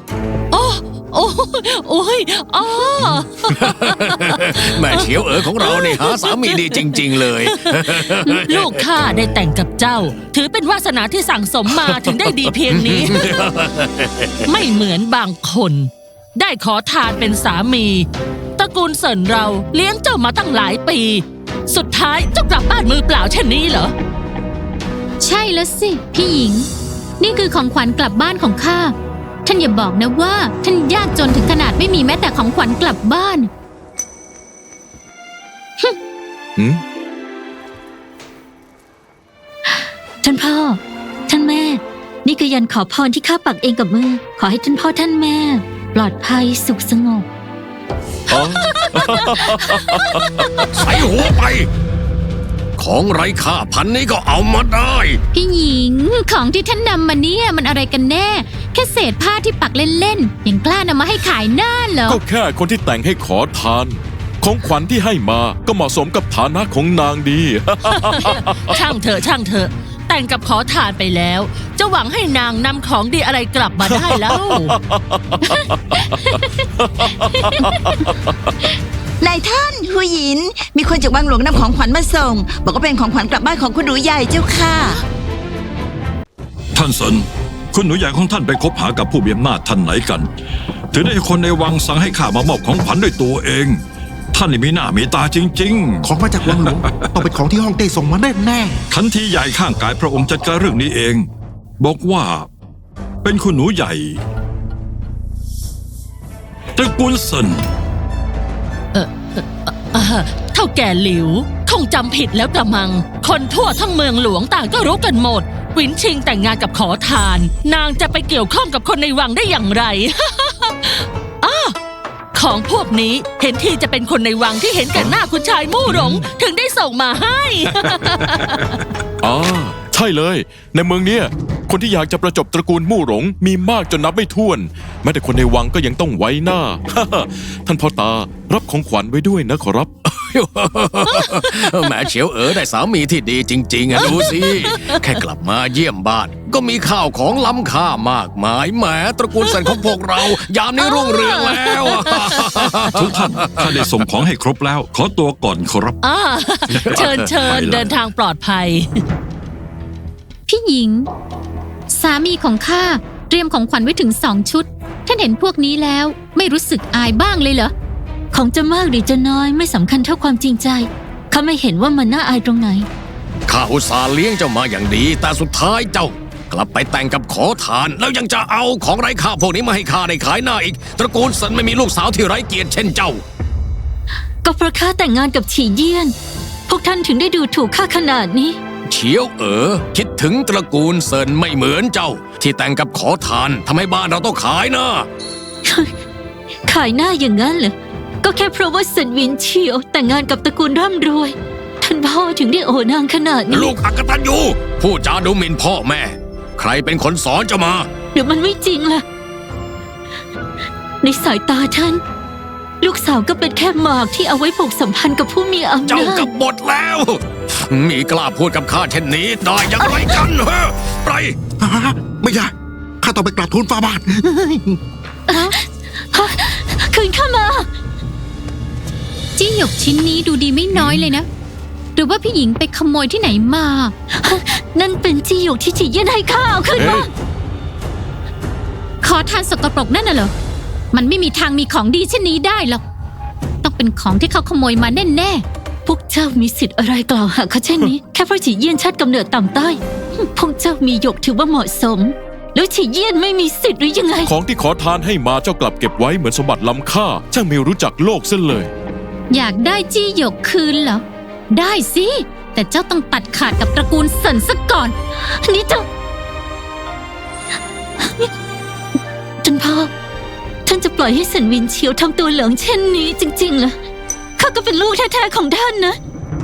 โอ้โอ้โอ้ยอ๋อแม่เฉียวเอ๋อของเราเนี่ยหาสามีดีจริง ๆ เลย ลูกข้าได้แต่งกับเจ้า ถือเป็นวาสนาที่สั่งสมมาถึงได้ดีเพียงนี้ ไม่เหมือนบางคน ได้ขอทานเป็นสามี ตระกูลเสินเราเลี้ยงเจ้ามาตั้งหลายปี สุดท้ายเจ้ากลับบ้านมือเปล่าเช่นนี้เหรอ ใช่แล้วสิ พี่หญิง นี่คือของขวัญกลับบ้านของข้า ท่านอย่าบอกนะว่า ท่านยากจนถึงขนาดไม่มีแม้แต่ของขวัญกลับบ้าน หืมท่านพ่อ ท่านแม่ นี่คือยันขอพรที่ข้าปักเองกับมือ ขอให้ท่านพ่อท่านแม่ ปลอดภัยสุขสงบอ๋อ ใส่หัวไป ของไร้ค่าพันนี้ก็เอามาได้ พี่หญิง ของที่ท่านนำมาเนี่ยมันอะไรกันแน่ แค่เศษผ้าที่ปักเล่นๆยังกล้านำมาให้ขายหน้าเหรอก็แค่คนที่แต่งให้ขอทาน ของขวัญที่ให้มาก็เหมาะสมกับฐานะของนางดี ช่างเถอะช่างเถอะ แต่งกับขอทานไปแล้ว จะหวังให้นางนำของดีอะไรกลับมาได้แล้ว นายท่านหูหยิน มีคนจากวังหลวงนำของขวัญมาส่ง บอกว่าเป็นของขวัญกลับบ้านของคุณหนูใหญ่เจ้าค่ะ ท่านเซินคุณหนูใหญ่ของท่านไปคบหากับผู้มีอำนาจท่านไหนกัน ถึงได้ให้คนในวังสั่งให้ข้ามามอบของขวัญด้วยตัวเอง ท่านนี่มีหน้ามีตาจริง ของมาจากวังหลวง ต้องเป็นของที่ฮ่องเต้ส่งมาแน่แน่ๆ ทันทีใหญ่ข้างกายพระองค์จัดการเรื่องนี้เอง บอกว่า เป็นคุณหนูใหญ่ตระกูลเซินอ่าเท่าแก่หลิวคงจำผิดแล้วกระมัง คนทั่วทั้งเมืองหลวงต่างก็รู้กันหมดหวินชิงแต่งงานกับขอทาน นางจะไปเกี่ยวข้องกับคนในวังได้อย่างไรอ้า ของพวกนี้เห็นทีจะเป็นคนในวังที่เห็นแก่หน้าคุณชายมู่หลงถึงได้ส่งมาให้ อ๋อใช่เลย ในเมืองเนี้ยคนที่อยากจะประจบตระกูลมู่หลงมีมากจนนับไม่ถ้วน แม้แต่คนในวังก็ยังต้องไว้หน้า ท่านพ่อตารับของขวัญไว้ด้วยนะขอรับ แหมเฉียวเอ๋อได้สามีที่ดีจริง ๆอะดูสิ แค่กลับมาเยี่ยมบ้าน ก็มีข้าวของล้ำค่ามากมายแหมตระกูลสันของพวกเรา ยามนี้รุ่งเรืองแล้วอะทุกท่านข้าได้ส่งของให้ครบแล้ว ขอตัวก่อนครับ อ่าเชิญเชิญไปเลยเดินทางปลอดภัย พี่หญิง สามีของข้าเตรียมของขวัญไว้ถึงสองชุด ท่านเห็นพวกนี้แล้วไม่รู้สึกอายบ้างเลยเหรอ ของจะมากหรือจะน้อยไม่สำคัญเท่าความจริงใจเขาไม่เห็นว่ามันน่าอายตรงไหน ข้าอุตส่าห์เลี้ยงเจ้ามาอย่างดี แต่สุดท้ายเจ้ากลับไปแต่งกับขอทาน แล้วยังจะเอาของไร้ค่าพวกนี้มาให้ข้าได้ขายหน้าอีก ตระกูลสันไม่มีลูกสาวที่ไร้เกียรติเช่นเจ้า ก็เพราะข้าแต่งงานกับฉีเยี่ยน พวกท่านถึงได้ดูถูกข้าขนาดนี้ เฉียวเอ๋อคิดถึงตระกูลเซินไม่เหมือนเจ้า ที่แต่งกับขอทานทำให้บ้านเราต้องขายหน้า ขายหน้าอย่างนั้นเหรอ ก็แค่เพราะว่าเซินวินเฉียวแต่งงานกับตระกูลร่ำรวย ท่านพ่อถึงได้โอนางขนาดนี้ลูกอักตันยูผู้จาดูหมิ่นพ่อแม่ ใครเป็นคนสอนเจ้ามาหรือมันไม่จริงล่ะ ในสายตาท่าน ลูกสาวก็เป็นแค่หมากที่เอาไว้ผูกสัมพันธ์กับผู้มีอำเจ้านาจกับบทแล้ว มีกล้าพูดกับข้าเช่นนี้ได้อย่างไรกันเฮ้อไปไม่ได้ ข้าต้องไปกราบทูลฟาบาท คืนข้ามา จี้หยกชิ้นนี้ดูดีไม่น้อยเลยนะ หรือว่าพี่หญิงไปขโมยที่ไหนมา นั่นเป็นจีหยกที่ฉีเยี่ยนให้ข้าเอาคืนเอ๊ะมา ขอทานสกปรกนั่นน่ะเหรอ มันไม่มีทางมีของดีเช่นนี้ได้หรอก ต้องเป็นของที่เขาขโมยมาแน่พวกเจ้ามีสิทธิ์อะไรกล่าวหาเขาเช่นนี้ แค่เพราะฉีเยี่ยนชาติกำเนิดต่ำต้อย พวกเจ้ามีหยกถือว่าเหมาะสม แล้วฉีเยี่ยนไม่มีสิทธิ์หรือยังไง ของที่ขอทานให้มาเจ้ากลับเก็บไว้เหมือนสมบัติล้ำค่าช่างไม่รู้จักโลกเส้นเลยๆ อยากได้จี้หยกคืนเหรอ ได้สิ แต่เจ้าต้องตัดขาดกับตระกูลเซินซะก่อน นี่เจ้าท่านพ่อ ท่านจะปล่อยให้สันวินเฉียวทำตัวเหลืองเช่นนี้จริงๆเหรอ ข้าก็เป็นลูกแท้ๆของท่านนะ